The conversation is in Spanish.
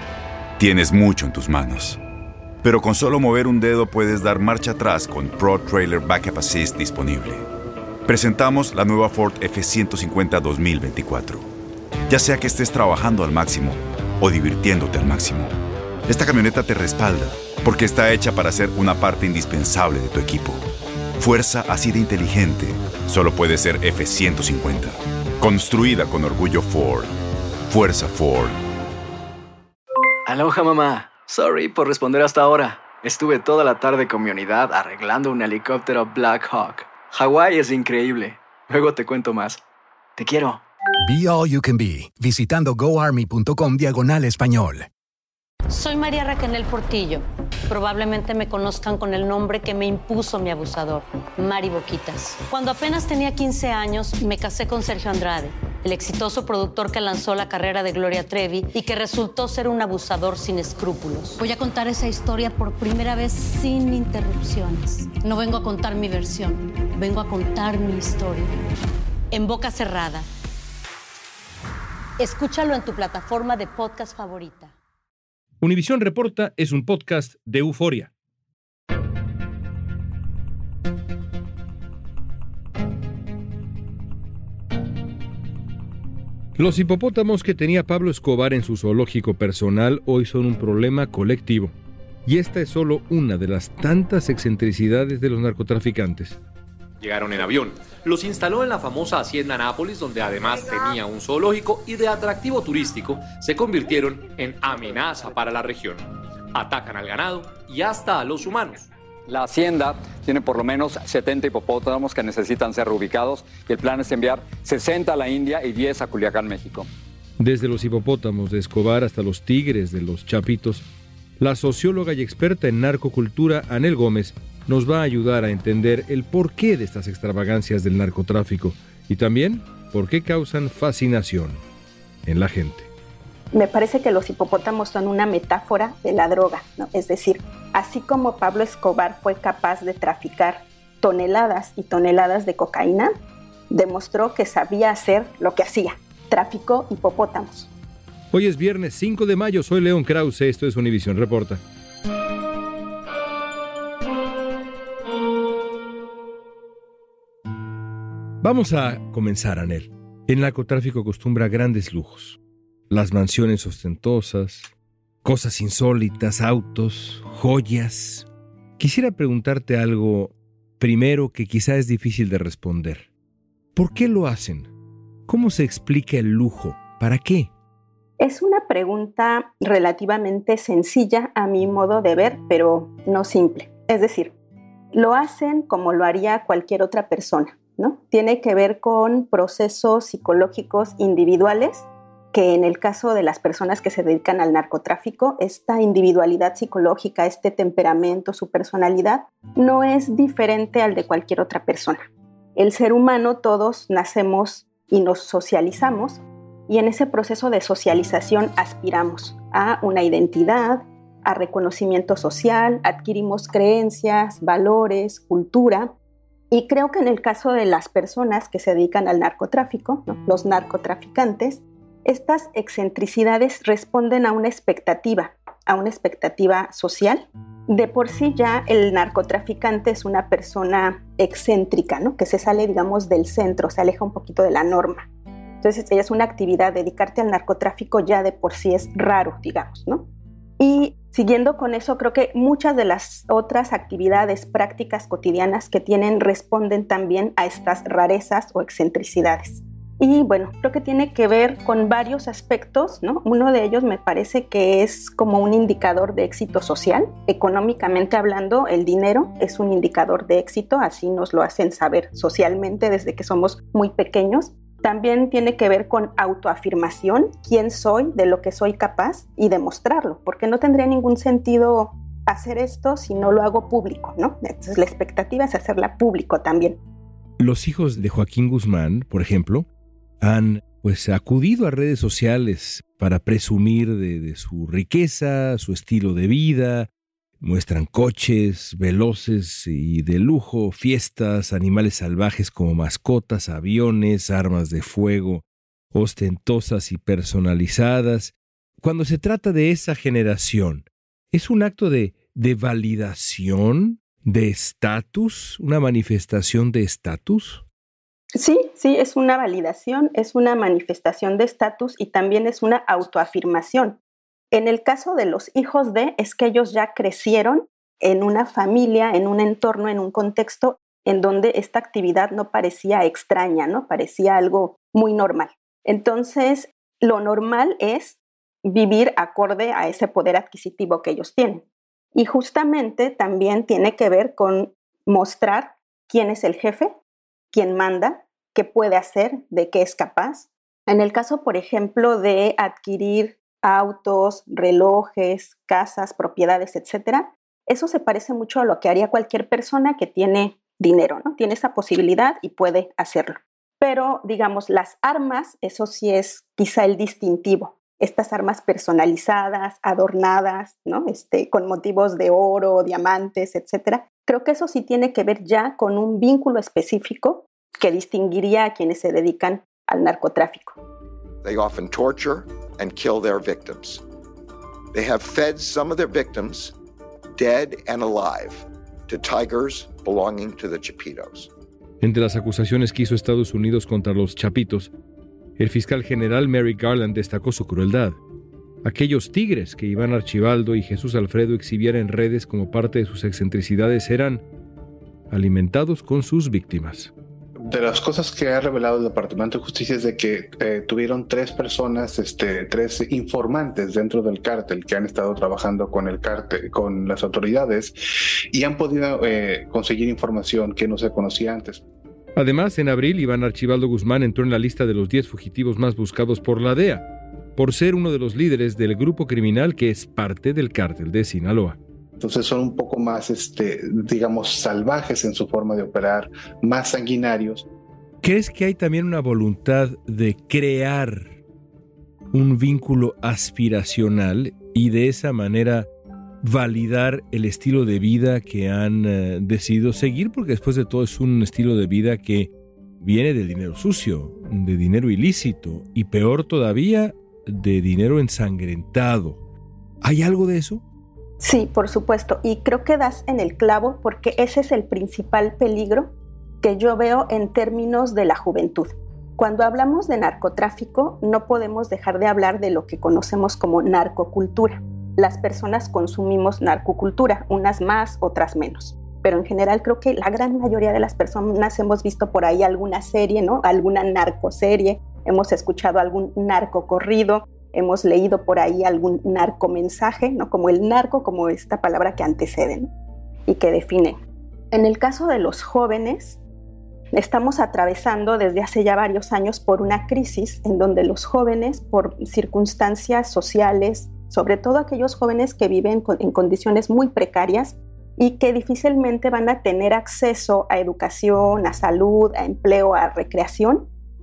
Tienes mucho en tus manos. Pero con solo mover un dedo puedes dar marcha atrás con Pro Trailer Backup Assist disponible. Presentamos la nueva Ford F150 2024. Ya sea que estés trabajando al máximo o divirtiéndote al máximo, esta camioneta te respalda porque está hecha para ser una parte indispensable de tu equipo. Fuerza así de inteligente solo puede ser F150. Construida con orgullo Ford. Fuerza Ford. Aloha mamá. Sorry por responder hasta ahora. Estuve toda la tarde con mi unidad arreglando un helicóptero Black Hawk. Hawái es increíble. Luego te cuento más. Te quiero. Be All You Can Be, visitando goarmy.com diagonal español. Soy María Raquel Portillo. Probablemente me conozcan con el nombre que me impuso mi abusador, Mari Boquitas. Cuando apenas tenía 15 años, me casé con Sergio Andrade, el exitoso productor que lanzó la carrera de Gloria Trevi y que resultó ser un abusador sin escrúpulos. Voy a contar esa historia por primera vez sin interrupciones. No vengo a contar mi versión, vengo a contar mi historia. En boca cerrada. Escúchalo en tu plataforma de podcast favorita. Univisión Reporta es un podcast de euforia. Los hipopótamos que tenía Pablo Escobar en su zoológico personal hoy son un problema colectivo. Y esta es solo una de las tantas excentricidades de los narcotraficantes. Llegaron en avión. Los instaló en la famosa Hacienda Nápoles, donde además tenía un zoológico y de atractivo turístico, se convirtieron en amenaza para la región. Atacan al ganado y hasta a los humanos. La hacienda tiene por lo menos 70 hipopótamos que necesitan ser reubicados y el plan es enviar 60 a la India y 10 a Culiacán, México. Desde los hipopótamos de Escobar hasta los tigres de los Chapitos, la socióloga y experta en narcocultura Anel Gómez nos va a ayudar a entender el porqué de estas extravagancias del narcotráfico y también por qué causan fascinación en la gente. Me parece que los hipopótamos son una metáfora de la droga, ¿no? es decir, así como Pablo Escobar fue capaz de traficar toneladas y toneladas de cocaína, demostró que sabía hacer lo que hacía, traficó hipopótamos. Hoy es viernes 5 de mayo, soy León Krause, esto es Univisión Reporta. Vamos a comenzar, Anel. El narcotráfico acostumbra grandes lujos. Las mansiones ostentosas, cosas insólitas, autos, joyas. Quisiera preguntarte algo primero que quizá es difícil de responder. ¿Por qué lo hacen? ¿Cómo se explica el lujo? ¿Para qué? Es una pregunta relativamente sencilla a mi modo de ver, pero no simple. Es decir, lo hacen como lo haría cualquier otra persona tiene que ver con procesos psicológicos individuales que en el caso de las personas que se dedican al narcotráfico, esta individualidad psicológica, este temperamento, su personalidad, no es diferente al de cualquier otra persona. El ser humano, todos nacemos y nos socializamos y en ese proceso de socialización aspiramos a una identidad, a reconocimiento social, adquirimos creencias, valores, cultura y creo que en el caso de las personas que se dedican al narcotráfico, los narcotraficantes, estas excentricidades responden a una expectativa, a una expectativa social. De por sí ya el narcotraficante es una persona excéntrica, ¿no? que se sale, digamos, del centro, se aleja un poquito de la norma. Entonces, ella es una actividad, dedicarte al narcotráfico ya de por sí es raro, digamos, ¿no? Y siguiendo con eso, creo que muchas de las otras actividades prácticas cotidianas que tienen responden también a estas rarezas o excentricidades. Y bueno, creo que tiene que ver con varios aspectos, ¿no? Uno de ellos me parece que es como un indicador de éxito social. Económicamente hablando, el dinero es un indicador de éxito, así nos lo hacen saber socialmente desde que somos muy pequeños. También tiene que ver con autoafirmación, quién soy, de lo que soy capaz y demostrarlo, porque no tendría ningún sentido hacer esto si no lo hago público, ¿no? Entonces la expectativa es hacerla público también. Los hijos de Joaquín Guzmán, por ejemplo, han pues acudido a redes sociales para presumir de, de su riqueza, su estilo de vida, Muestran coches veloces y de lujo, fiestas, animales salvajes como mascotas, aviones, armas de fuego, ostentosas y personalizadas. Cuando se trata de esa generación, ¿es un acto de, de validación, de estatus, una manifestación de estatus? Sí, sí, es una validación, es una manifestación de estatus y también es una autoafirmación. En el caso de los hijos de, es que ellos ya crecieron en una familia, en un entorno, en un contexto en donde esta actividad no parecía extraña, ¿no? Parecía algo muy normal. Entonces, lo normal es vivir acorde a ese poder adquisitivo que ellos tienen. Y justamente también tiene que ver con mostrar quién es el jefe, quién manda, qué puede hacer, de qué es capaz. En el caso, por ejemplo, de adquirir autos, relojes, casas, propiedades, etcétera, eso se parece mucho a lo que haría cualquier persona que tiene dinero, ¿no? Tiene esa posibilidad y puede hacerlo. Pero, digamos, las armas, eso sí es quizá el distintivo. Estas armas personalizadas, adornadas, ¿no? Este, con motivos de oro, diamantes, etcétera. Creo que eso sí tiene que ver ya con un vínculo específico que distinguiría a quienes se dedican al narcotráfico. They often torture and kill their victims. They have fed some of their victims, dead and alive, to tigers belonging to the Chapitos. Entre las acusaciones que hizo Estados Unidos contra los Chapitos, el fiscal general Mary Garland destacó su crueldad. Aquellos tigres que Iván Archibaldo y Jesús Alfredo exhibían en redes como parte de sus excentricidades eran alimentados con sus víctimas de las cosas que ha revelado el Departamento de Justicia es de que eh, tuvieron tres personas, este, tres informantes dentro del cártel que han estado trabajando con el cártel, con las autoridades y han podido eh, conseguir información que no se conocía antes. Además, en abril, Iván Archibaldo Guzmán entró en la lista de los 10 fugitivos más buscados por la DEA, por ser uno de los líderes del grupo criminal que es parte del cártel de Sinaloa. Entonces son un poco más, este, digamos, salvajes en su forma de operar, más sanguinarios. ¿Crees que hay también una voluntad de crear un vínculo aspiracional y de esa manera validar el estilo de vida que han eh, decidido seguir? Porque después de todo es un estilo de vida que viene del dinero sucio, de dinero ilícito y peor todavía, de dinero ensangrentado. ¿Hay algo de eso? Sí, por supuesto. Y creo que das en el clavo porque ese es el principal peligro que yo veo en términos de la juventud. Cuando hablamos de narcotráfico, no podemos dejar de hablar de lo que conocemos como narcocultura. Las personas consumimos narcocultura, unas más, otras menos. Pero en general creo que la gran mayoría de las personas hemos visto por ahí alguna serie, ¿no? Alguna narcoserie, hemos escuchado algún narcocorrido, hemos leído por ahí algún narcomensaje, ¿no? como el narco, como esta palabra que antecede y que define. En el caso de los jóvenes, estamos atravesando desde hace ya varios años por una crisis en donde los jóvenes, por circunstancias sociales, sobre todo aquellos jóvenes que viven en condiciones muy precarias y que difícilmente van a tener acceso a educación, a salud, a empleo, a recreación,